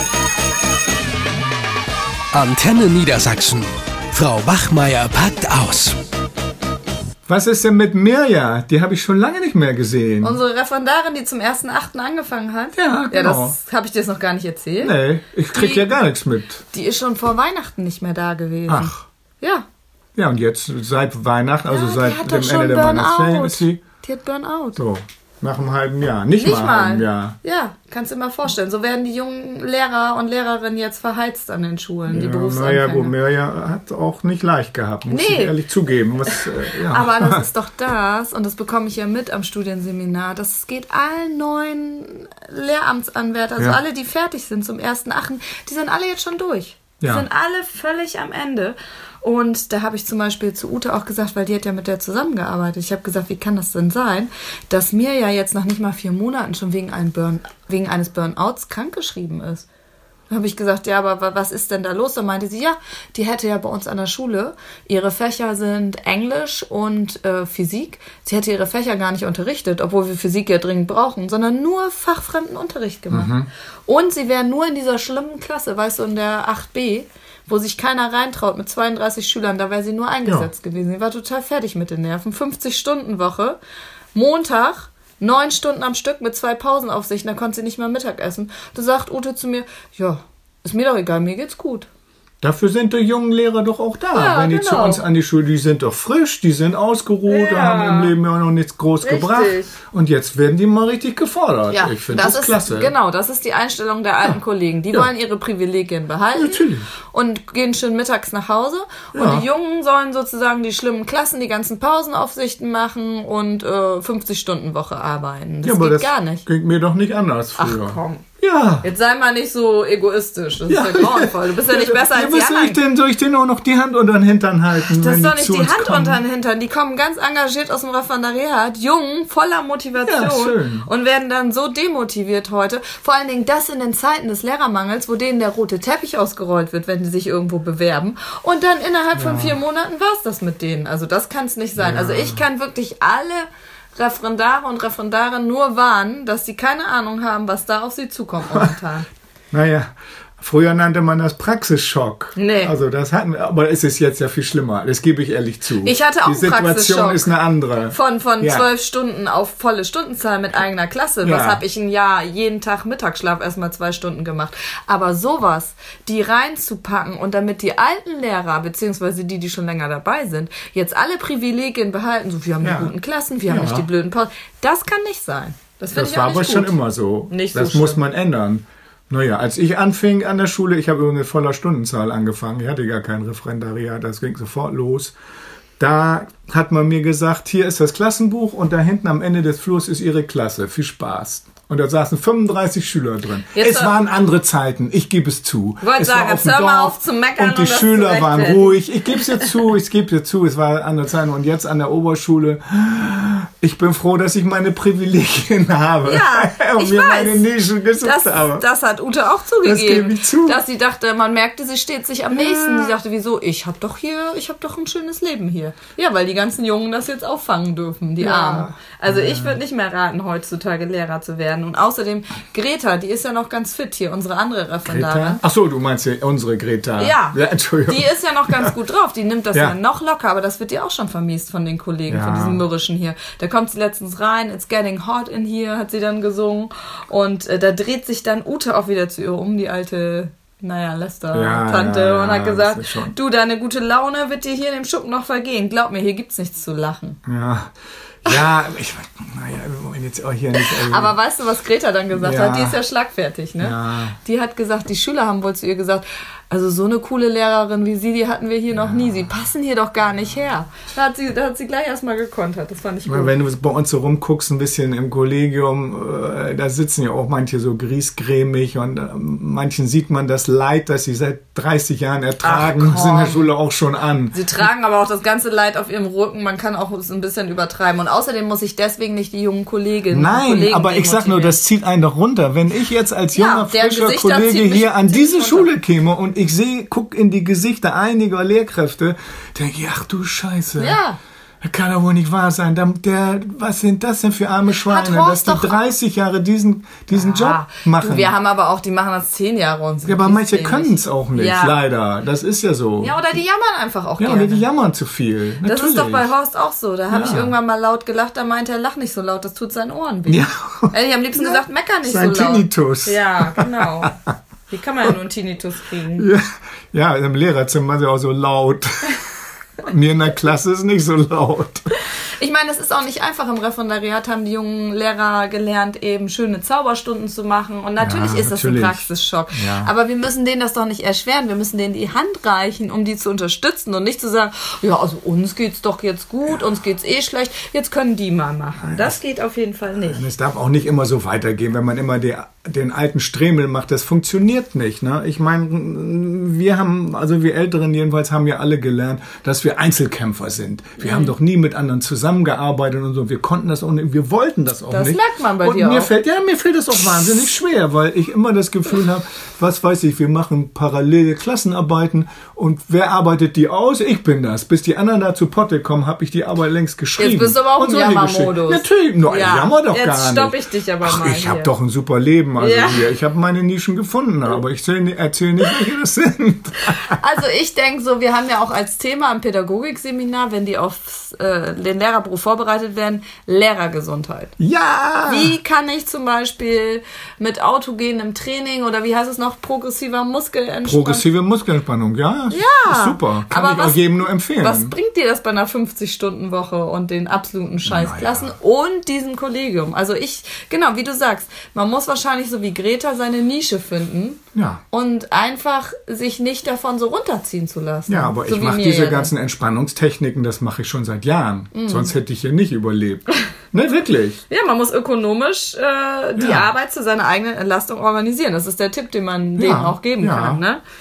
Antenne Niedersachsen. Frau Wachmeier packt aus. Was ist denn mit Mirja? Die habe ich schon lange nicht mehr gesehen. Unsere Referendarin, die zum 1.8. angefangen hat. Hm. Ja, Ja, genau. das habe ich dir jetzt noch gar nicht erzählt. nee, ich krieg Die- ja gar nichts mit. Die ist schon vor Weihnachten nicht mehr da gewesen. Ach. Ja. Ja, und jetzt seit Weihnachten, also ja, die seit hat dem doch Ende schon der Weihnachtsferien Burnout. ist sie. Die hat Burnout. So, nach einem halben Jahr. Nicht, Nicht mal einem mal. halben Jahr. Ja, kannst du dir mal vorstellen. So werden die jungen Lehrer und Lehrerinnen jetzt verheizt an den Schulen, Ja, die naja, gut, Berufsanfänger. Mirja hat auch nicht leicht gehabt, muss Nee. ich ehrlich zugeben. Was, äh, ja. Aber das ist doch das, und das bekomme ich ja mit am Studienseminar, das geht allen neuen Lehramtsanwärtern, also Ja. alle, die fertig sind zum ersten Achten, die sind alle jetzt schon durch. Die Ja. sind alle völlig am Ende. Und da habe ich zum Beispiel zu Ute auch gesagt, weil die hat ja mit der zusammengearbeitet. Ich habe gesagt, wie kann das denn sein, dass mir ja jetzt nach nicht mal vier Monaten schon wegen, einem Burn, wegen eines Burnouts krankgeschrieben ist. Dann habe ich gesagt, ja, aber wa- was ist denn da los? Dann meinte sie, ja, die hätte ja bei uns an der Schule, ihre Fächer sind Englisch und äh, Physik. Sie hätte ihre Fächer gar nicht unterrichtet, obwohl wir Physik ja dringend brauchen, sondern nur fachfremden Unterricht gemacht. Und sie wäre nur in dieser schlimmen Klasse, weißt du, in der 8b, wo sich keiner reintraut mit 32 Schülern, da wäre sie nur eingesetzt gewesen. Sie war total fertig mit den Nerven. 50-Stunden-Woche, Montag, neun Stunden am Stück mit zwei Pausen auf sich, und da konnte sie nicht mal Mittag essen. Da sagt Ute zu mir, ja, ist mir doch egal, mir geht's gut. Dafür sind die jungen Lehrer doch auch da. Ja, Wenn die genau. zu uns an die Schule, die sind doch frisch, die sind ausgeruht, Ja. haben im Leben ja noch nichts groß Richtig. gebracht. Und jetzt werden die mal richtig gefordert. Also ich finde das, klasse. Genau, das ist die Einstellung der alten Kollegen. Die Ja. wollen ihre Privilegien behalten Natürlich. und gehen schön mittags nach Hause. Ja. Und die Jungen sollen sozusagen die schlimmen Klassen, die ganzen Pausenaufsichten machen und äh, 50-Stunden-Woche arbeiten. Das ja, aber geht das gar nicht. ging mir doch nicht anders Ach früher. komm. Ja. Jetzt sei mal nicht so egoistisch. Das ist ja grauenvoll. Du bist ja nicht besser als die Wieso anderen. ich denn, soll ich denn auch noch die Hand unter den Hintern halten? Das wenn ist die doch nicht zu die uns Hand kommen? unter den Hintern. Die kommen ganz engagiert aus dem Referendariat, jung, voller Motivation Ja, schön. und werden dann so demotiviert heute. Vor allen Dingen das in den Zeiten des Lehrermangels, wo denen der rote Teppich ausgerollt wird, wenn die sich irgendwo bewerben. Und dann innerhalb von vier Monaten war's das mit denen. Also das kann's nicht sein. Also ich kann wirklich alle Referendare und Referendare nur warnen, dass sie keine Ahnung haben, was da auf sie zukommt momentan. Naja, früher nannte man das Praxisschock. Nee. Also das hatten wir, aber es ist jetzt ja viel schlimmer. Das gebe ich ehrlich zu. Ich hatte auch Die einen Situation Praxisschock. ist eine andere. Von, von Ja. zwölf Stunden auf volle Stundenzahl mit eigener Klasse. Ja. Was habe ich ein Jahr jeden Tag Mittagsschlaf erstmal zwei Stunden gemacht. Aber sowas, die reinzupacken und damit die alten Lehrer, beziehungsweise die, die schon länger dabei sind, jetzt alle Privilegien behalten, so wir haben Ja. die guten Klassen, wir Ja. haben nicht die blöden Pausen, das kann nicht sein. Das finde Das ich auch war nicht aber gut. schon immer so. Nicht so das muss schlimm. man ändern. Naja, als ich anfing an der Schule, ich habe übrigens mit voller Stundenzahl angefangen. Ich hatte gar kein Referendariat, das ging sofort los. Da hat man mir gesagt, hier ist das Klassenbuch und da hinten am Ende des Flurs ist Ihre Klasse. Viel Spaß. Und da saßen 35 Schüler drin. Jetzt es war- waren andere Zeiten, ich gebe es zu. Wollte es sagen, war auf dem jetzt hör mal Dorf auf zu meckern Und die und das zu Schüler waren rechtfertigen. ruhig. Ich gebe es dir zu, ich gebe dir zu. Es war andere Zeiten. Und jetzt an der Oberschule, ich bin froh, dass ich meine Privilegien habe. Ja, und ich mir weiß. meine Nische gesucht Das, habe. das hat Ute auch Das gebe zugegeben, ich zu. dass sie dachte, man merkte, sie steht sich am nächsten. Sie dachte, wieso? Ich habe doch hier, ich habe doch ein schönes Leben hier. Ja, weil die ganzen Jungen das jetzt auffangen dürfen, die Armen. Also ich würde nicht mehr raten, heutzutage Lehrer zu werden. Und außerdem Greta, die ist ja noch ganz fit hier, unsere andere Greta? Referendarin. Ach so, du meinst ja unsere Greta. Ja, Entschuldigung. die ist ja noch ganz gut drauf. Die nimmt das Ja. ja. noch locker, aber das wird ihr auch schon vermiest von den Kollegen, Ja. von diesen Mürrischen hier. Da kommt sie letztens rein, It's Getting Hot in Here hat sie dann gesungen. Und äh, da dreht sich dann Ute auch wieder zu ihr um, die alte, naja, Ja, Lester-Tante, ja, ja, und hat das gesagt, ist schon- du, deine gute Laune wird dir hier in dem Schuppen noch vergehen. Glaub mir, hier gibt's nichts zu lachen. ja. ja, ich naja, wir wollen jetzt auch hier nicht. Also, Aber weißt du, was Greta dann gesagt Ja. hat? Die ist ja schlagfertig, ne? Ja. Die hat gesagt, die Schüler haben wohl zu ihr gesagt, also so eine coole Lehrerin wie sie, die hatten wir hier noch nie. Sie passen hier doch gar nicht her. Da hat sie, da hat sie gleich erstmal gekontert. Das fand ich gut. wenn du bei uns so rumguckst, ein bisschen im Kollegium, äh, da sitzen ja auch manche so griesgrämig und äh, manchen sieht man das Leid, das sie seit 30 Jahren ertragen Ach, müssen in der komm. Schule auch schon an. Sie tragen aber auch das ganze Leid auf ihrem Rücken. Man kann auch es ein bisschen übertreiben. Und außerdem muss ich deswegen nicht die jungen Kolleginnen. und Nein, Kollegen aber ich sag nur, demotivieren. das zieht einen doch runter. Wenn ich jetzt als Ja, junger, deren frischer Gesichter Kollege zieht mich- hier an zieht diese mich Schule käme und ich sehe, guck in die Gesichter einiger Lehrkräfte, denke ich, ach du Scheiße. Ja. Das kann doch wohl nicht wahr sein. Der, der, was sind das denn für arme Schweine, dass Horst die doch- 30 Jahre diesen, diesen Ah, Job machen? Du, wir haben aber auch, die machen das zehn Jahre und sind ja, aber manche kriegsfähig. können es auch nicht, Ja. leider. Das ist ja so. Ja, oder die jammern einfach auch Ja, gerne. oder die jammern zu viel. das ist doch bei Natürlich. Horst auch so. Da habe Ja. ich irgendwann mal laut gelacht, da meinte er, lach nicht so laut, das tut seinen Ohren weh. Ja. Hätte ich am liebsten gesagt, mecker nicht Sein so laut. Tinnitus. Ja, genau. Wie kann man ja nur einen Tinnitus kriegen? Ja, im Lehrerzimmer ist ja auch so laut. Mir in der Klasse ist nicht so laut. Ich meine, das ist auch nicht einfach. Im Referendariat haben die jungen Lehrer gelernt, eben schöne Zauberstunden zu machen. Und natürlich Ja, ist das natürlich. ein Praxisschock. Ja. Aber wir müssen denen das doch nicht erschweren. Wir müssen denen die Hand reichen, um die zu unterstützen und nicht zu sagen, ja, also uns geht's doch jetzt gut, uns geht's eh schlecht, jetzt können die mal machen. Das geht auf jeden Fall nicht. Und es darf auch nicht immer so weitergehen, wenn man immer die, den alten Stremel macht. Das funktioniert nicht. Ne? Ich meine, wir haben, also wir Älteren jedenfalls, haben ja alle gelernt, dass wir Einzelkämpfer sind. Wir Mhm. haben doch nie mit anderen zusammengearbeitet und so. Wir konnten das auch nicht. Wir wollten das auch Das nicht. merkt man bei und dir mir auch. Fällt, ja, mir fällt das auch wahnsinnig schwer, weil ich immer das Gefühl habe, was weiß ich, wir machen parallele Klassenarbeiten und wer arbeitet die aus? Ich bin das. Bis die anderen da zu Potte kommen, habe ich die Arbeit längst geschrieben. bist du aber auch Und im solche Jammermodus. Geschichten. Natürlich, nur Ja, ja, jammer doch jetzt gar nicht. stopp ich dich aber Ach, mal ich habe hier. doch ein super Leben, also Ja. hier. Ich habe meine Nischen gefunden, aber ich erzähle nicht, welche das sind. Also ich denke so, wir haben ja auch als Thema im Pädagogikseminar, wenn die auf äh, den Lehrerberuf vorbereitet werden, Lehrergesundheit. Ja! Wie kann ich zum Beispiel mit autogenem Training oder wie heißt es noch, progressiver Muskelentspannung? Progressive Muskelentspannung, ja? Ja. Ist super. Kann Aber ich was- auch jedem nur empfehlen. Was bringt dir das bei einer 50-Stunden-Woche und den absoluten Scheißklassen und diesem Kollegium? Also ich, genau, wie du sagst, man muss wahrscheinlich so wie Greta seine Nische finden Ja. und einfach sich nicht davon so runterziehen zu lassen. Ja, aber so ich wie mache mir diese jetzt. Mhm. ganzen Entspannungstechniken, das mache ich schon seit Jahren. Sonst hätte ich ja nicht überlebt. ne, wirklich. Ja, man muss ökonomisch äh, die Ja. Arbeit zu seiner eigenen Entlastung organisieren. Das ist der Tipp, den man denen auch geben ja. kann. Ne?